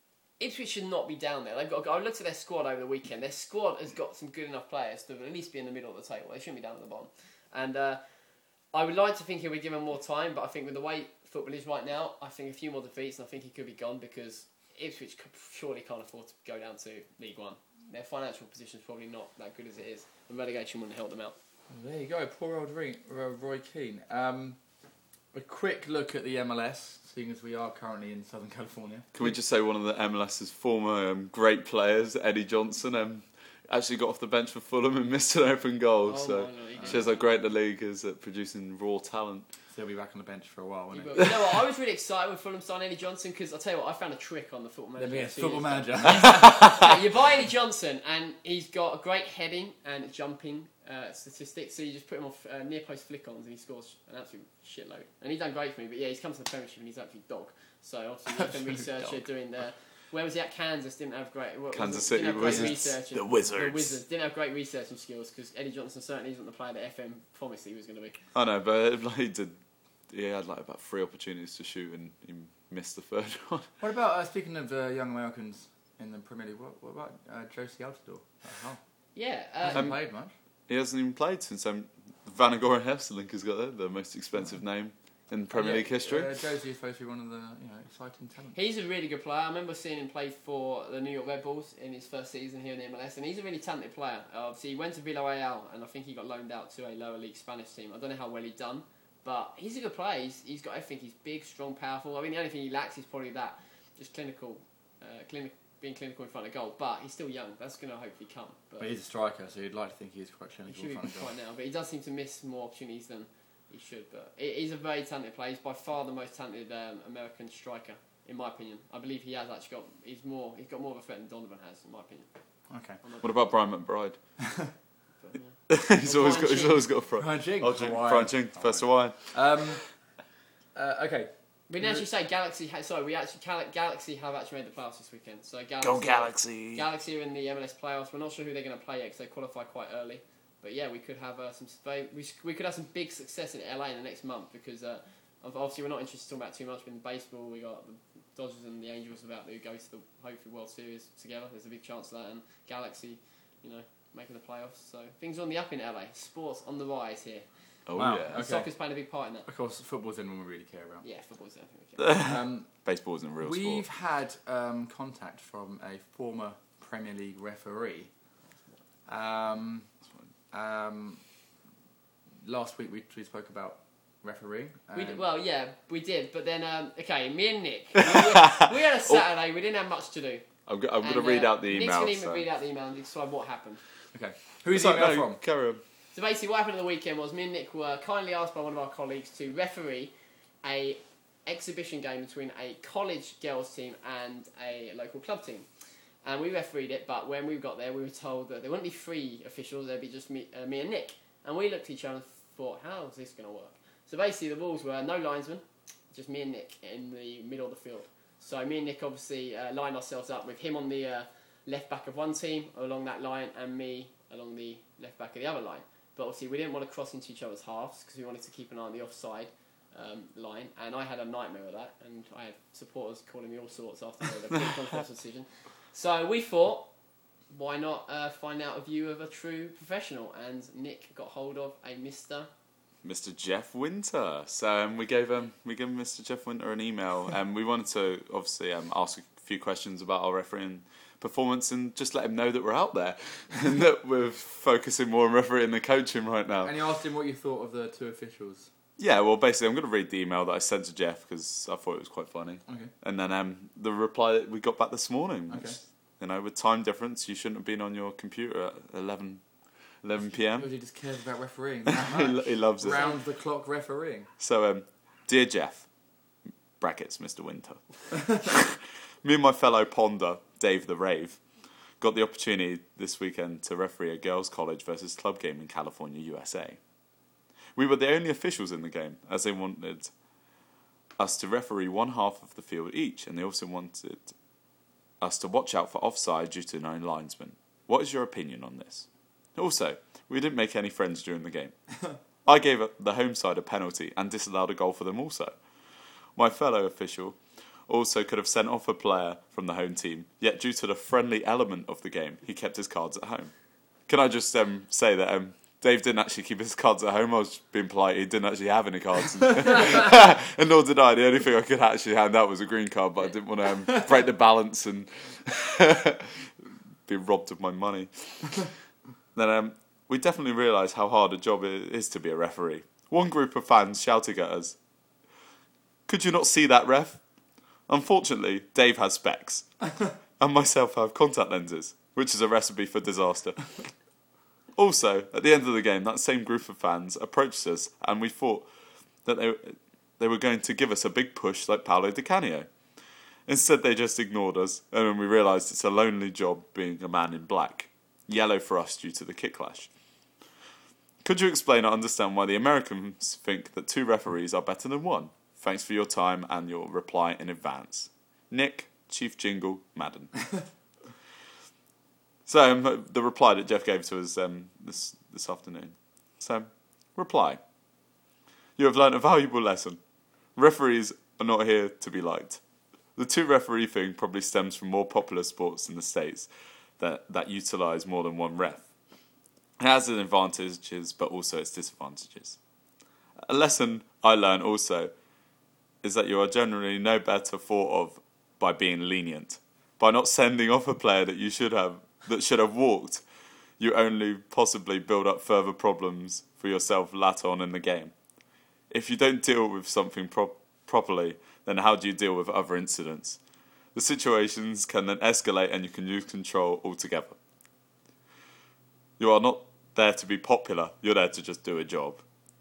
Ipswich should not be down there. They've got. I looked at their squad over the weekend. Their squad has got some good enough players to at least be in the middle of the table. They shouldn't be down at the bottom. And uh, I would like to think he'll be given more time, but I think with the way football is right now, I think a few more defeats, and I think he could be gone because Ipswich surely can't afford to go down to League One. Their financial position is probably not that good as it is, and relegation wouldn't help them out. There you go, poor old Roy, Roy Keane. Um, a quick look at the MLS, seeing as we are currently in Southern California. Can we just say one of the MLS's former um, great players, Eddie Johnson, um, actually got off the bench for Fulham and missed an open goal. Oh so my Lord. shows how great the league is at producing raw talent. So he'll be back on the bench for a while, You won't will. he? You know what? I was really excited when Fulham signed Eddie Johnson because I'll tell you what, I found a trick on the football manager. me guess, two football years manager. Yeah, you buy Eddie Johnson and he's got a great heading and jumping uh, statistics, so you just put him off uh, near post flick ons and he scores an absolute shitload. And he's done great for me, but yeah, he's come to the Premiership and he's absolute dog. So obviously, the Absolute researcher dog. doing the. Where was he at? Kansas didn't have great. what was Kansas? City didn't have great Wizards. research and- The Wizards. The Wizards didn't have great researching skills because Eddie Johnson certainly isn't the player that FM promised he was going to be. I know, but like, he did. He had like about three opportunities to shoot and he missed the third one. What about, uh, speaking of uh, young Americans in the Premier League, what, what about uh, Jozy Altidore? Oh, Yeah, uh, hasn't Um, played much. He hasn't even played since um, Vennegoor and Hesselink has got the, the most expensive name in Premier Yeah, League history. Uh, Jozy is supposed to be one of the you know exciting talents. He's a really good player. I remember seeing him play for the New York Red Bulls in his first season here in the MLS, and he's a really talented player. Uh, obviously, he went to Villarreal, and I think he got loaned out to a lower league Spanish team. I don't know how well he's done, but he's a good player. He's, he's got everything. He's big, strong, powerful. I mean, the only thing he lacks is probably that, just clinical, uh, clinic, being clinical in front of goal. But he's still young. That's going to hopefully come. But But he's a striker, so you'd like to think he is quite he clinical should in be of goal. quite now, but he does seem to miss more opportunities than he should. But he's a very talented player. He's by far the most talented um, American striker, in my opinion. I believe he has actually got. He's more. He's got more of a threat than Donovan has, in my opinion. Okay. What about Brian McBride? but, yeah. he's Or always Brian got. He's always got a front. Brian Ching. Oh, Ching, Hawaiian. Brian Ching, first Hawaiian. Um, uh, okay. We didn't actually say Galaxy. Ha- sorry, we actually Gal- Galaxy have actually made the playoffs this weekend. So Galaxy. Go Galaxy! Galaxy are in the MLS playoffs. We're not sure who they're going to play yet because they qualify quite early. But yeah, we could have uh, some very, we, sh- we could have some big success in LA in the next month because uh, obviously we're not interested in talking about too much. But in baseball, we got the Dodgers and the Angels about to go to the hopefully World Series together. There's a big chance of that, and Galaxy, you know, making the playoffs. So things are on the up in LA. Sports on the rise here. Oh Wow. yeah. And Okay. soccer's playing a big part in that. Of course, football's the one we really care about. Yeah, football's the everything. we care. Um, Baseball isn't a real sport. we've sport. had um, contact from a former Premier League referee. Um, um, last week we, we spoke about refereeing. We did, well, yeah, we did. But then, um, okay, me and Nick, we, we had a Saturday. We didn't have much to do. I'm, go- I'm going to And, read uh, out the Nick's email. going to so. read out the email and describe what happened. Okay. Who's It's the like, email no, from? Carry on. So basically, what happened on the weekend was me and Nick were kindly asked by one of our colleagues to referee a exhibition game between a college girls team and a local club team. And we refereed it, but when we got there, we were told that there wouldn't be three officials, there'd be just me, uh, me and Nick. And we looked at each other and thought, how is this going to work? So basically, the rules were no linesman, just me and Nick in the middle of the field. So me and Nick obviously uh, lined ourselves up with him on the uh, left back of one team along that line and me along the left back of the other line. But obviously, we didn't want to cross into each other's halves because we wanted to keep an eye on the offside um, line. And I had a nightmare of that, and I had supporters calling me all sorts after the controversial decision. So we thought, why not uh, find out a view of a true professional? And Nick got hold of a Mister. Mr. Jeff Winter. So um, we gave um, we gave Mr. Jeff Winter an email, and we wanted to obviously um, ask a few questions about our refereeing performance and just let him know that we're out there and that we're focusing more on refereeing than coaching right now. And you asked him what you thought of the two officials. Yeah, well, basically, I'm going to read the email that I sent to Jeff because I thought it was quite funny. Okay. And then um, the reply that we got back this morning. Which, Okay. You know, with time difference, you shouldn't have been on your computer at 11, 11 p.m. Because he just cares about refereeing. that he, he loves it. Round the clock refereeing. So, um, dear Jeff, brackets, Mr. Winter, me and my fellow ponder, Dave the Rave, got the opportunity this weekend to referee a girls' college versus club game in California, USA. We were the only officials in the game, as they wanted us to referee one half of the field each, and they also wanted us to watch out for offside due to no linesman. What is your opinion on this? Also, we didn't make any friends during the game. I gave the home side a penalty and disallowed a goal for them also. My fellow official also could have sent off a player from the home team, yet due to the friendly element of the game, he kept his cards at home. Can I just um, say that um, Dave didn't actually keep his cards at home? I was being polite. He didn't actually have any cards, and nor did I. The only thing I could actually hand out was a green card, but I didn't want to um, break the balance and be robbed of my money. then um, we definitely realise how hard a job it is to be a referee. One group of fans shouting at us, Could you not see that, ref? Unfortunately, Dave has specs, and myself have contact lenses, which is a recipe for disaster. Also, at the end of the game, that same group of fans approached us, and we thought that they, they were going to give us a big push like Paolo Di Canio. Instead, they just ignored us, and then we realised it's a lonely job being a man in black. Yellow for us due to the kick clash. Could you explain or understand why the Americans think that two referees are better than one? Thanks for your time and your reply in advance. Nick, Chief Jingle, Madden. so, um, the reply that Jeff gave to us um, this, this afternoon. So, reply. You have learnt a valuable lesson. Referees are not here to be liked. The two referee thing probably stems from more popular sports in the States that, that utilise more than one ref. It has its advantages, but also its disadvantages. A lesson I learned also is that you are generally no better thought of by being lenient. By not sending off a player that you should have that should have walked, you only possibly build up further problems for yourself later on in the game. If you don't deal with something pro- properly, then how do you deal with other incidents? The situations can then escalate and you can lose control altogether. You are not there to be popular, you're there to just do a job.